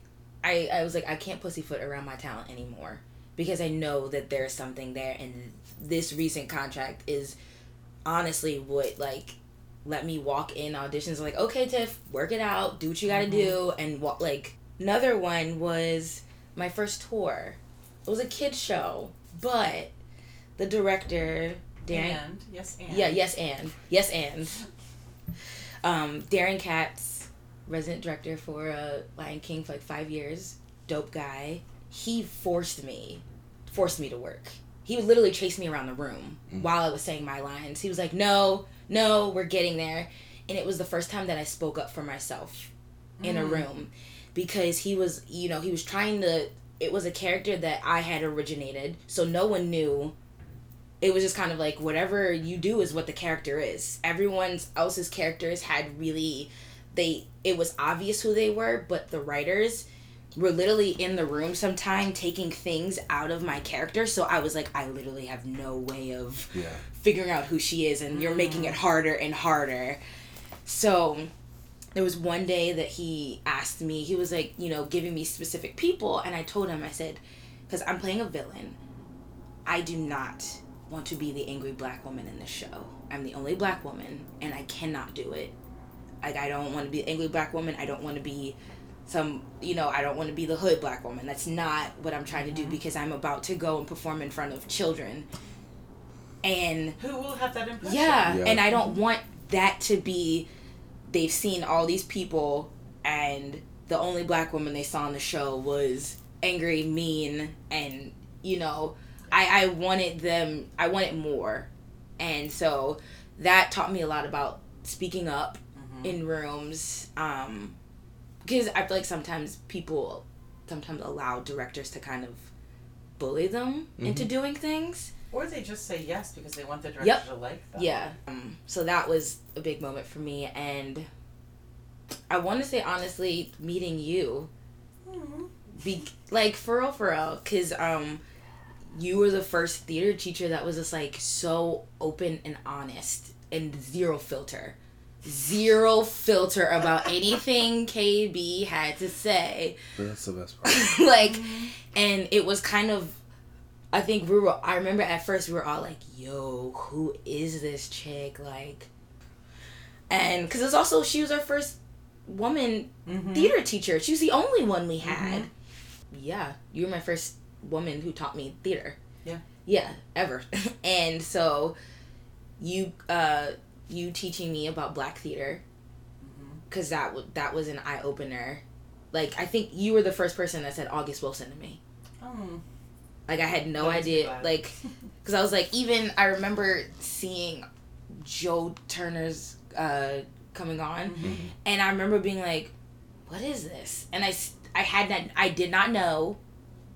I, I was like i can't pussyfoot around my talent anymore because i know that there's something there and this recent contract is honestly what like let me walk in auditions. Like okay tiff work it out. Do what you gotta do. And what like another one was my first tour. It was a kids show but the director darren And? Yes, and. Yeah, yes, and. Yes, and. Um, Darren Katz, resident director for uh, Lion King for like five years, dope guy. He forced me, forced me to work. He would literally chase me around the room Mm. while I was saying my lines. He was like, "No, no, we're getting there," and it was the first time that I spoke up for myself in a Mm. room because he was, you know, he was trying to. It was a character that I had originated, so no one knew it was just kind of like whatever you do is what the character is. Everyone else's characters had really they it was obvious who they were, but the writers were literally in the room sometime taking things out of my character. So I was like, I literally have no way of Yeah. figuring out who she is and you're making it mm. harder and harder. So there was one day that he asked me, he was like, you know, giving me specific people and I told him I said cuz I'm playing a villain. I do not want to be the angry black woman in this show. I'm the only black woman and I cannot do it. Like I don't want to be an angry black woman. I don't want to be some, you know, I don't want to be the hood black woman. That's not what I'm trying to do because I'm about to go and perform in front of children. And Who will have that impression? yeah, Yeah. and I don't want that to be they've seen all these people and the only black woman they saw on the show was angry, mean, and you know, I I wanted them I wanted more. And so that taught me a lot about speaking up Mhm. in rooms um because I feel like sometimes people sometimes allow directors to kind of bully them into doing things. Or they just say yes because they want the director Yep. to like them. Yeah. Um, so that was a big moment for me, and I want to say honestly, meeting you, Mhm. be like for real, for real, because um, you were the first theater teacher that was just like so open and honest and zero filter, zero filter about anything KB had to say. That's the best part. like and it was kind of i think we were i remember at first we were all like yo who is this chick like and because it's also she was our first woman Mhm. theater teacher she was the only one we had yeah you were my first woman who taught me theater Yeah. yeah ever and so you uh you teaching me about black theater because that w- that was an eye opener. Like I think you were the first person that said August Wilson to me. Oh. Like I had no That idea. Like because I was like even I remember seeing Joe Turner's uh coming on, Mm-hmm. and I remember being like, "What is this?" And I I had not I did not know.